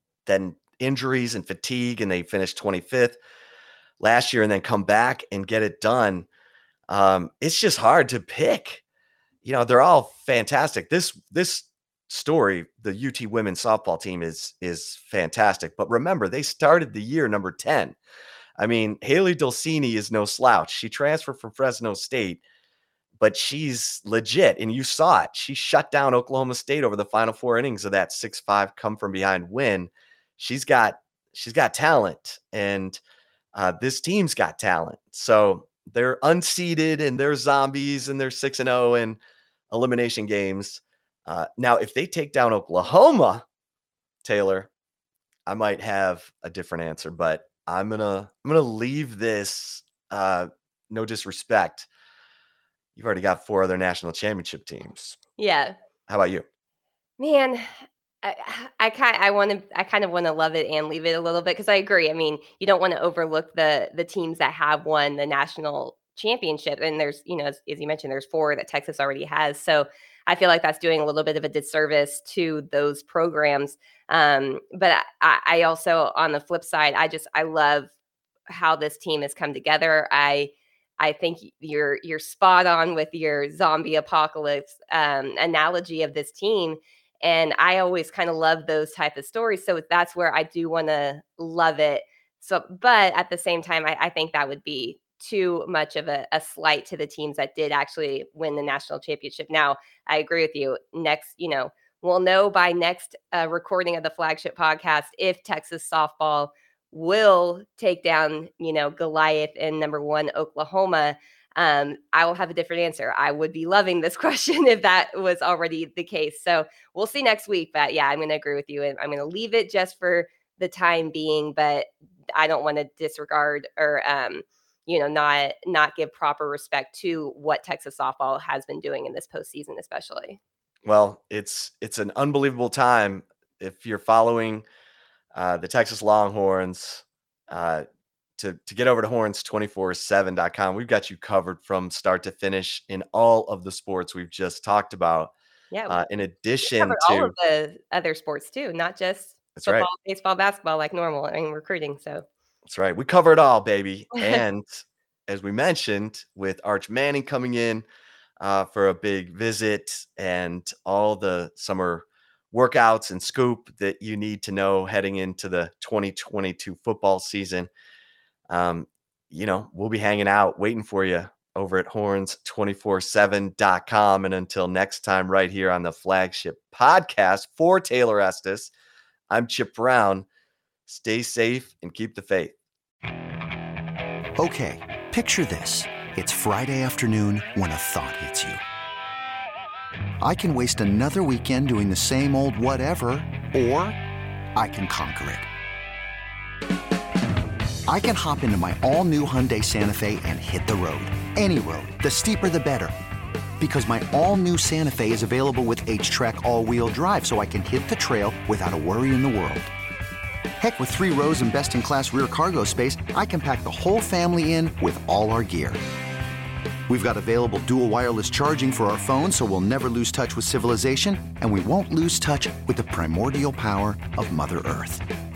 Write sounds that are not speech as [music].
then injuries and fatigue, and they finished 25th last year and then come back and get it done. Um, it's just hard to pick. You know, they're all fantastic. This this story, the UT women's softball team is is fantastic. But remember, they started the year number 10. I mean, Hailey Dolcini is no slouch. She transferred from Fresno State, but she's legit. And you saw it. She shut down Oklahoma State over the final four innings of that 6-5 come from behind win. She's got she's got talent. And uh, this team's got talent. So they're unseeded and they're zombies and they're 6 and 0 in elimination games. Uh, now, if they take down Oklahoma, Taylor, I might have a different answer, but I'm gonna I'm gonna leave this. Uh, no disrespect. You've already got four other national championship teams. Yeah. How about you? Man, I, I kind I want to I kind of want to love it and leave it a little bit because I agree. I mean, you don't want to overlook the the teams that have won the national championship, and there's you know as, as you mentioned, there's four that Texas already has. So I feel like that's doing a little bit of a disservice to those programs. Um, but I, I also, on the flip side, I just I love how this team has come together. I I think you're you're spot on with your zombie apocalypse um, analogy of this team, and I always kind of love those type of stories. So that's where I do want to love it. So, but at the same time, I, I think that would be too much of a, a, slight to the teams that did actually win the national championship. Now, I agree with you. Next, you know, we'll know by next uh, recording of the flagship podcast if Texas softball will take down, you know, Goliath in number one Oklahoma. Um, I will have a different answer. I would be loving this [laughs] question if that was already the case. So we'll see next week. But yeah, I'm going to agree with you, and I'm going to leave it just for the time being. But I don't want to disregard or um, you know not not give proper respect to what Texas softball has been doing in this postseason, especially. Well, it's it's an unbelievable time if you're following uh, the Texas Longhorns. Uh, to, to get over to horns247.com. We've got you covered from start to finish in all of the sports we've just talked about. Yeah. Uh, in addition to all of the other sports too, not just that's football, right. baseball, basketball like normal I and recruiting. So that's right. We cover it all, baby. [laughs] And as we mentioned, with Arch Manning coming in uh, for a big visit and all the summer workouts and scoop that you need to know heading into the 2022 football season. Um, you know, we'll be hanging out waiting for you over at horns247.com. And until next time, right here on the flagship podcast for Taylor Estes, I'm Chip Brown. Stay safe and keep the faith. Okay, picture this. It's Friday afternoon when a thought hits you. I can waste another weekend doing the same old whatever, or I can conquer it. I can hop into my all new Hyundai Santa Fe and hit the road. Any road. The steeper, the better Because my all new Santa Fe is available with HTRAC, all wheel drive, so I can hit the trail without a worry in the world. Heck, with three rows and best in class rear cargo space, I can pack the whole family in with all our gear. We've got available dual wireless charging for our phones, so we'll never lose touch with civilization, and we won't lose touch with the primordial power of Mother Earth.